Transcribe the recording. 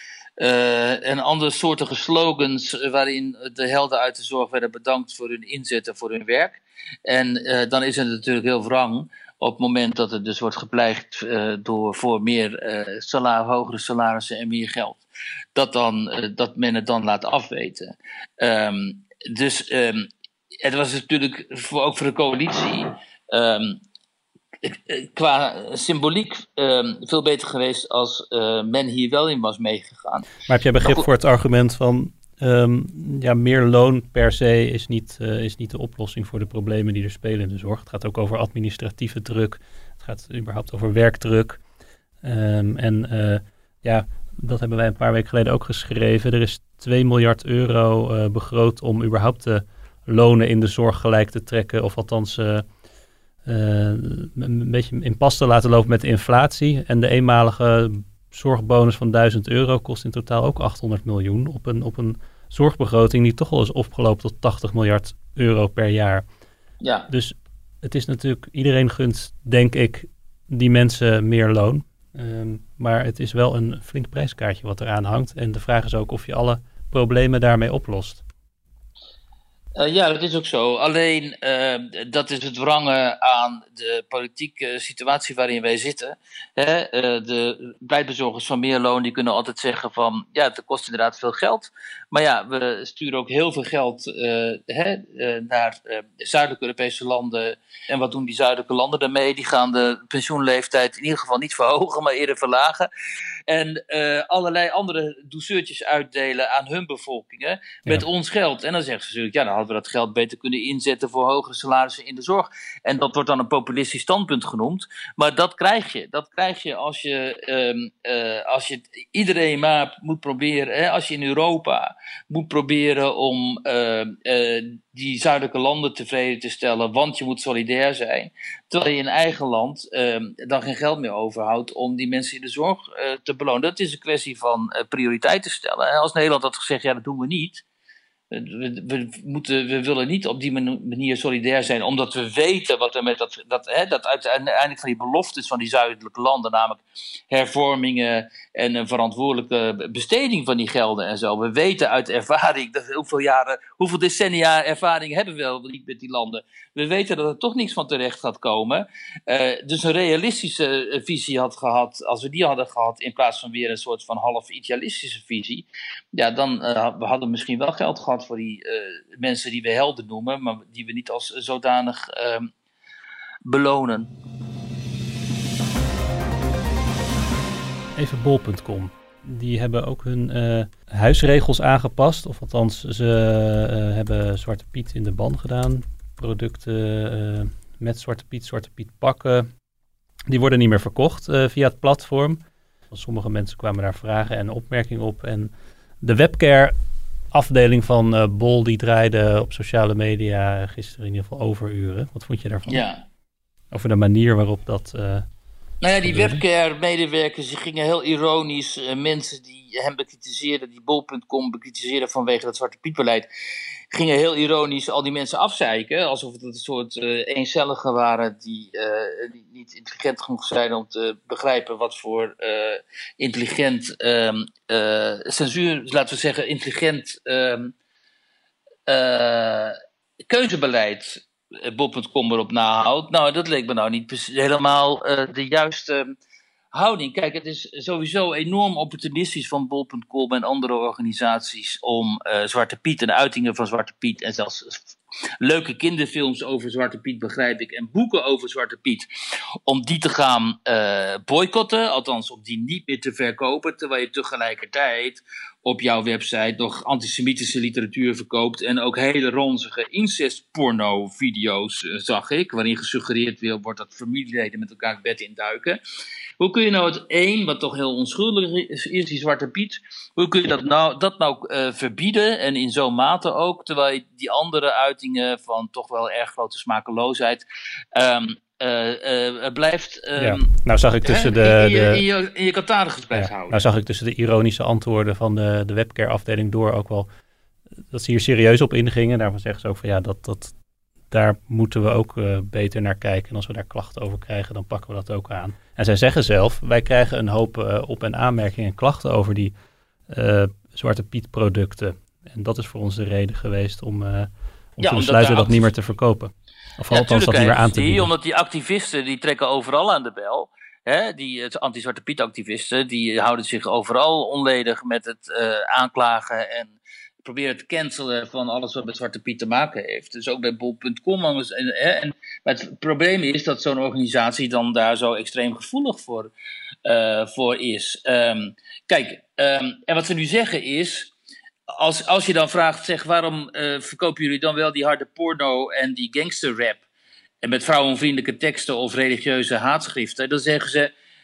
en andere soortige slogans eh, waarin de helden uit de zorg werden bedankt voor hun inzet en voor hun werk. En dan is het natuurlijk heel wrang op het moment dat het dus wordt gepleegd uh, door voor meer uh, salar, hogere salarissen en meer geld. Dat, dan, uh, dat men het dan laat afweten. Um, dus um, het was natuurlijk voor, ook voor de coalitie um, qua symboliek veel beter geweest als men hier wel in was meegegaan. Maar heb jij begrip voor het argument van um, ja, meer loon per se is niet, uh, is niet de oplossing voor de problemen die er spelen in de zorg? Het gaat ook over administratieve druk, het gaat überhaupt over werkdruk. Um, en uh, ja, dat hebben wij een paar weken geleden ook geschreven. Er is 2 miljard euro begroot om überhaupt de lonen in de zorg gelijk te trekken, of althans uh, een beetje in pas te laten lopen met de inflatie. En de eenmalige zorgbonus van 1000 euro kost in totaal ook 800 miljoen op een, op een zorgbegroting die toch al is opgelopen tot 80 miljard euro per jaar. Ja. Dus het is natuurlijk, iedereen gunt, denk ik, die mensen meer loon. Um, maar het is wel een flink prijskaartje wat eraan hangt. En de vraag is ook of je alle problemen daarmee oplost. Uh, ja, dat is ook zo. Alleen uh, dat is het wrangen aan de politieke situatie waarin wij zitten. Hè? Uh, de pleitbezorgers van meer loon die kunnen altijd zeggen van ja, het kost inderdaad veel geld. Maar ja, we sturen ook heel veel geld hè, naar zuidelijke Europese landen. En wat doen die zuidelijke landen daarmee? Die gaan de pensioenleeftijd in ieder geval niet verhogen, maar eerder verlagen. En allerlei andere douceurtjes uitdelen aan hun bevolkingen met ja. ons geld. En dan zeggen ze natuurlijk, ja, dan hadden we dat geld beter kunnen inzetten voor hogere salarissen in de zorg. En dat wordt dan een populistisch standpunt genoemd. Maar dat krijg je. Dat krijg je als je, um, uh, als je iedereen maar moet proberen, hè, als je in Europa moet proberen om uh, uh, die zuidelijke landen tevreden te stellen, want je moet solidair zijn. Terwijl je in eigen land uh, dan geen geld meer overhoudt om die mensen in de zorg uh, te belonen. Dat is een kwestie van prioriteiten stellen. Als Nederland had gezegd, ja, dat doen we niet we, we, moeten, we willen niet op die manier solidair zijn, omdat we weten wat er met dat, dat, hè, dat uiteindelijk van die beloftes van die zuidelijke landen, namelijk hervormingen en een verantwoordelijke besteding van die gelden en zo. We weten uit ervaring, dat hoeveel jaren, hoeveel decennia ervaring hebben we wel niet met die landen. We weten dat er toch niks van terecht gaat komen. Uh, dus een realistische eh, visie had gehad, als we die hadden gehad, in plaats van weer een soort van half idealistische visie, ja, dan uh, we hadden misschien wel geld gehad voor die uh, mensen die we helden noemen, maar die we niet als zodanig uh, belonen. Even bol.com. Die hebben ook hun uh, huisregels aangepast. Of althans, ze uh, hebben Zwarte Piet in de ban gedaan. Producten met Zwarte Piet, Zwarte Piet pakken. Die worden niet meer verkocht via het platform. Sommige mensen kwamen daar vragen en opmerkingen op. En de webcare afdeling van uh, Bol die draaide op sociale media gisteren in ieder geval overuren. Wat vond je daarvan? Ja. Over de manier waarop dat. Uh, nou ja, die webcare-medewerkers gingen heel ironisch uh, mensen die hem bekritiseerden, die Bol.com bekritiseerden vanwege dat Zwarte Piet-beleid, gingen heel ironisch al die mensen afzeiken. Alsof het een soort uh, eencelligen waren die, uh, die, niet intelligent genoeg zijn om te begrijpen wat voor uh, intelligent um, censuur, laten we zeggen, intelligent um, keuzebeleid Bob.com erop nahoudt. Nou, dat leek me nou niet helemaal de juiste houding. Kijk, het is sowieso enorm opportunistisch van Bol.com en andere organisaties om uh, Zwarte Piet en uitingen van Zwarte Piet en zelfs leuke kinderfilms over Zwarte Piet, begrijp ik, en boeken over Zwarte Piet, om die te gaan uh, boycotten, althans om die niet meer te verkopen, terwijl je tegelijkertijd op jouw website nog antisemitische literatuur verkoopt en ook hele ronzige incestporno-video's, uh, zag ik, waarin gesuggereerd wordt dat familieleden met elkaar het bed induiken. Hoe kun je nou het één, wat toch heel onschuldig is, is die Zwarte Piet, hoe kun je dat nou, dat nou uh, verbieden en in zo'n mate ook, terwijl je die andere uitingen van toch wel erg grote smakeloosheid um, uh, uh, blijft. Um, ja. Nou zag ik tussen de. In je, in je, in je catalogus blijft ja. houden. Nou zag ik tussen de ironische antwoorden van de, de webcare-afdeling door ook wel. dat ze hier serieus op ingingen. Daarvan zeggen ze ook van ja, dat, dat, daar moeten we ook uh, beter naar kijken. En als we daar klachten over krijgen, dan pakken we dat ook aan. En zij zeggen zelf, wij krijgen een hoop uh, op- en aanmerkingen en klachten over die uh, Zwarte Piet producten. En dat is voor ons de reden geweest om, om ja, te besluiten dat niet meer te verkopen. Of ja, althans dat niet meer aan te bieden. Omdat die activisten, die trekken overal aan de bel. Hè, die anti-Zwarte Piet activisten, die houden zich overal onledig met het aanklagen en proberen te cancelen van alles wat met Zwarte Piet te maken heeft. Dus ook bij bol.com. En, en, maar het probleem is dat zo'n organisatie dan daar zo extreem gevoelig voor, uh, voor is. Um, kijk, um, en wat ze nu zeggen is. Als, als je dan vraagt, zeg, waarom uh, verkopen jullie dan wel die harde porno en die gangsterrap? En met vrouwenvriendelijke teksten of religieuze haatschriften, dan zeggen ze